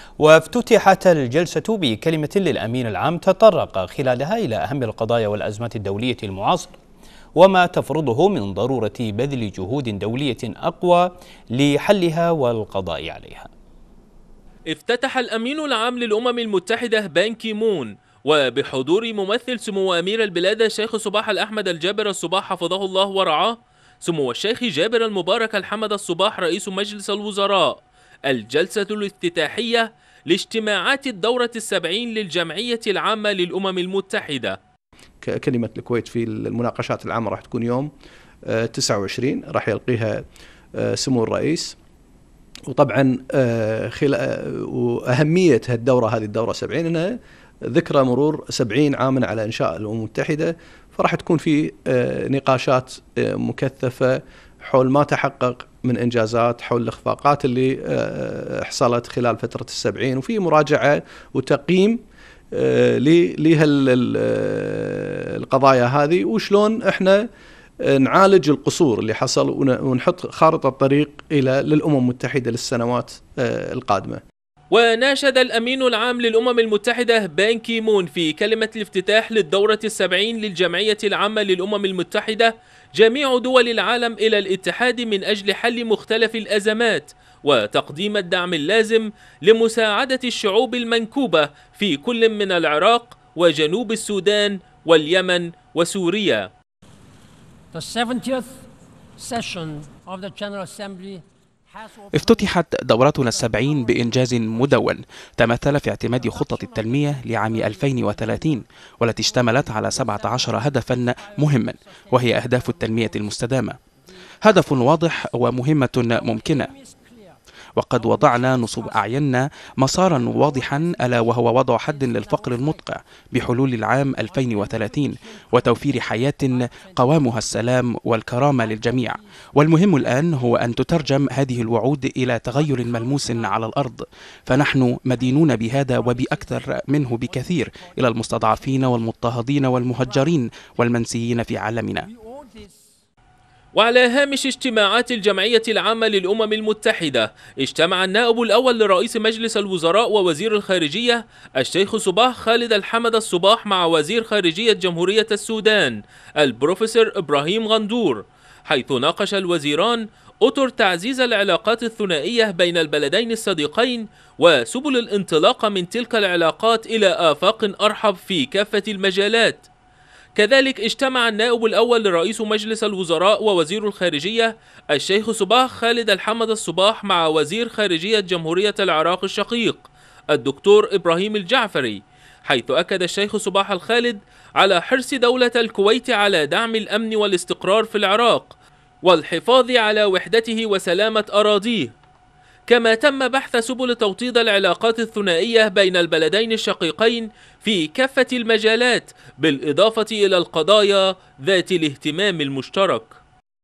وافتتحت الجلسة بكلمة للأمين العام تطرق خلالها إلى أهم القضايا والأزمات الدولية المعاصرة وما تفرضه من ضرورة بذل جهود دولية أقوى لحلها والقضاء عليها. افتتح الأمين العام للأمم المتحدة بان كيمون وبحضور ممثل سمو أمير البلاد الشيخ صباح الأحمد الجابر الصباح حفظه الله ورعاه سمو الشيخ جابر المبارك الحمد الصباح رئيس مجلس الوزراء. الجلسة الافتتاحية لاجتماعات الدورة السبعين للجمعية العامة للأمم المتحدة. كلمة الكويت في المناقشات العامة راح تكون يوم 29 راح يلقيها سمو الرئيس. وطبعا وأهمية هالدورة هذه الدورة 70 أنها ذكرى مرور 70 عاما على إنشاء الأمم المتحدة فراح تكون في نقاشات مكثفة حول ما تحقق من إنجازات حول الإخفاقات اللي حصلت خلال فترة السبعين وفي مراجعة وتقييم لهالقضايا هذه وشلون إحنا نعالج القصور اللي حصل ونحط خارطة طريق إلى للأمم المتحدة للسنوات القادمة. وناشد الأمين العام للأمم المتحدة بان كيمون في كلمة الافتتاح للدورة السبعين للجمعية العامة للأمم المتحدة جميع دول العالم إلى الاتحاد من أجل حل مختلف الأزمات وتقديم الدعم اللازم لمساعدة الشعوب المنكوبة في كل من العراق وجنوب السودان واليمن وسوريا. The 70th session of the General Assembly افتتحت دورتنا السبعين بإنجاز مدون تمثل في اعتماد خطة التنمية لعام 2030 والتي اشتملت على 17 هدفا مهما وهي أهداف التنمية المستدامة. هدف واضح ومهمة ممكنة. وقد وضعنا نصب أعيننا مسارا واضحا ألا وهو وضع حد للفقر المدقع بحلول العام 2030 وتوفير حياة قوامها السلام والكرامة للجميع. والمهم الآن هو أن تترجم هذه الوعود إلى تغير ملموس على الأرض. فنحن مدينون بهذا وبأكثر منه بكثير إلى المستضعفين والمضطهدين والمهجرين والمنسيين في عالمنا. وعلى هامش اجتماعات الجمعية العامة للأمم المتحدة اجتمع النائب الأول لرئيس مجلس الوزراء ووزير الخارجية الشيخ صباح خالد الحمد الصباح مع وزير خارجية جمهورية السودان البروفيسور إبراهيم غندور حيث ناقش الوزيران أطر تعزيز العلاقات الثنائية بين البلدين الصديقين وسبل الانطلاق من تلك العلاقات إلى آفاق أرحب في كافة المجالات. كذلك اجتمع النائب الأول لرئيس مجلس الوزراء ووزير الخارجية الشيخ صباح خالد الحمد الصباح مع وزير خارجية جمهورية العراق الشقيق الدكتور إبراهيم الجعفري حيث أكد الشيخ صباح الخالد على حرص دولة الكويت على دعم الأمن والاستقرار في العراق والحفاظ على وحدته وسلامة أراضيه. كما تم بحث سبل توطيد العلاقات الثنائية بين البلدين الشقيقين في كافة المجالات بالإضافة إلى القضايا ذات الاهتمام المشترك.